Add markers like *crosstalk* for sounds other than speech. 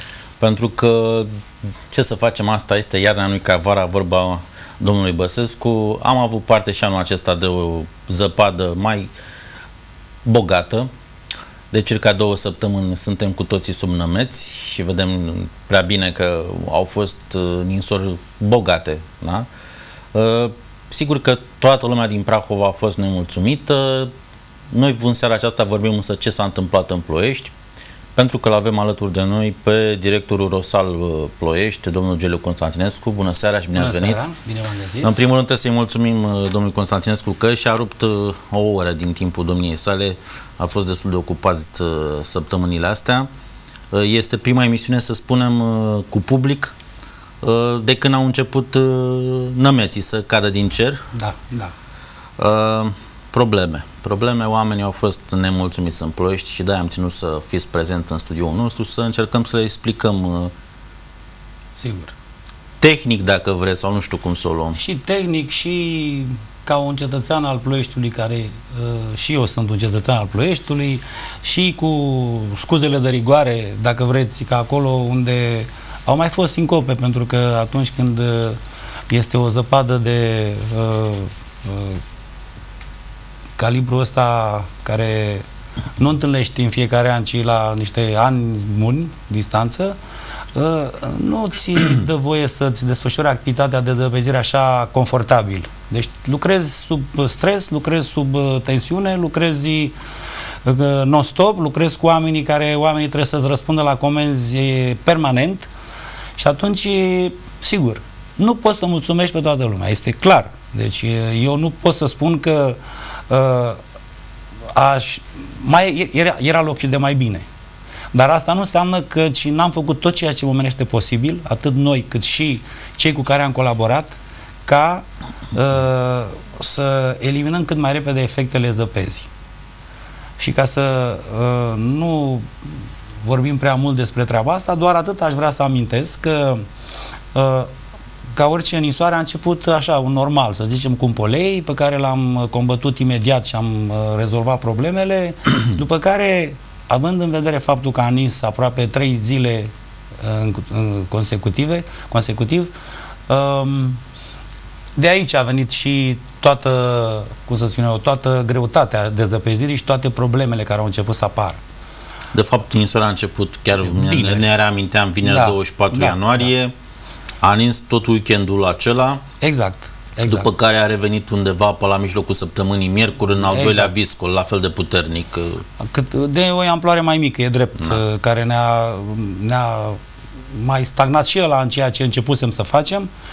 Pentru că, ce să facem, asta este iarna, nu ca vara, vorba domnului Băsescu. Am avut parte și anul acesta de o zăpadă mai bogată. De circa două săptămâni suntem cu toții sub nămeți și vedem prea bine că au fost uh, ninsori bogate. Da? Uh, sigur că toată lumea din Prahova a fost nemulțumită, noi în seara aceasta vorbim însă ce s-a întâmplat în Ploiești, pentru că l-avem alături de noi pe directorul Rosal uh, Ploiești, domnul Geliu Constantinescu. Bună seara și bine Bună ați venit! Seara. Bine v-am găsit! În primul rând trebuie să-i mulțumim uh, domnului Constantinescu că și-a rupt uh, o oră din timpul domniei sale. A fost destul de ocupat săptămânile astea. Este prima emisiune, să spunem, cu public de când au început nămeții să cadă din cer. Da, da. Probleme. Probleme, oamenii au fost nemulțumiți în Ploiești și de-aia am ținut să fiți prezent în studioul nostru, să încercăm să le explicăm uh, Sigur. tehnic, dacă vreți, sau nu știu cum să o luăm. Și tehnic și ca un cetățean al Ploieștiului, care uh, și eu sunt un cetățean al Ploieștiului, și cu scuzele de rigoare, dacă vreți, ca acolo unde au mai fost sincope, pentru că atunci când uh, este o zăpadă de uh, uh, calibrul ăsta care nu întâlnești în fiecare an, ci la niște ani buni distanță, ă, nu ți *clears throat* dă voie să-ți desfășori activitatea de dăpezire așa confortabil. Deci lucrezi sub stres, lucrezi sub ă, tensiune, lucrezi ă, non-stop, lucrezi cu oamenii care oamenii trebuie să-ți răspundă la comenzi permanent și atunci, sigur, nu poți să mulțumești pe toată lumea, este clar. Deci eu nu pot să spun că uh, uh, aș, mai, era, era loc și de mai bine. Dar asta nu înseamnă că n-am făcut tot ceea ce omenește posibil, atât noi cât și cei cu care am colaborat, ca uh, să eliminăm cât mai repede efectele zăpezii. Și ca să uh, nu vorbim prea mult despre treaba asta, doar atât aș vrea să amintesc că uh, ca orice nisoare a început așa, un normal, să zicem, cu un polei, pe care l-am combătut imediat și am uh, rezolvat problemele, *clears throat* după care, având în vedere faptul că a nins aproape trei zile uh, consecutive, consecutiv, um, de aici a venit și toată, cum să spun eu, toată greutatea dezăpezirii și toate problemele care au început să apară. De fapt, nisoarea a început, chiar ne, ne reaminteam, vineri da, 24 da, ianuarie, da a nins tot weekendul acela. Exact. Exact. După care a revenit undeva pe la mijlocul săptămânii miercuri în al exact. doilea viscol, la fel de puternic. Cât de o amploare mai mică, e drept, da. care ne-a, ne-a mai stagnat și ăla în ceea ce începusem să facem.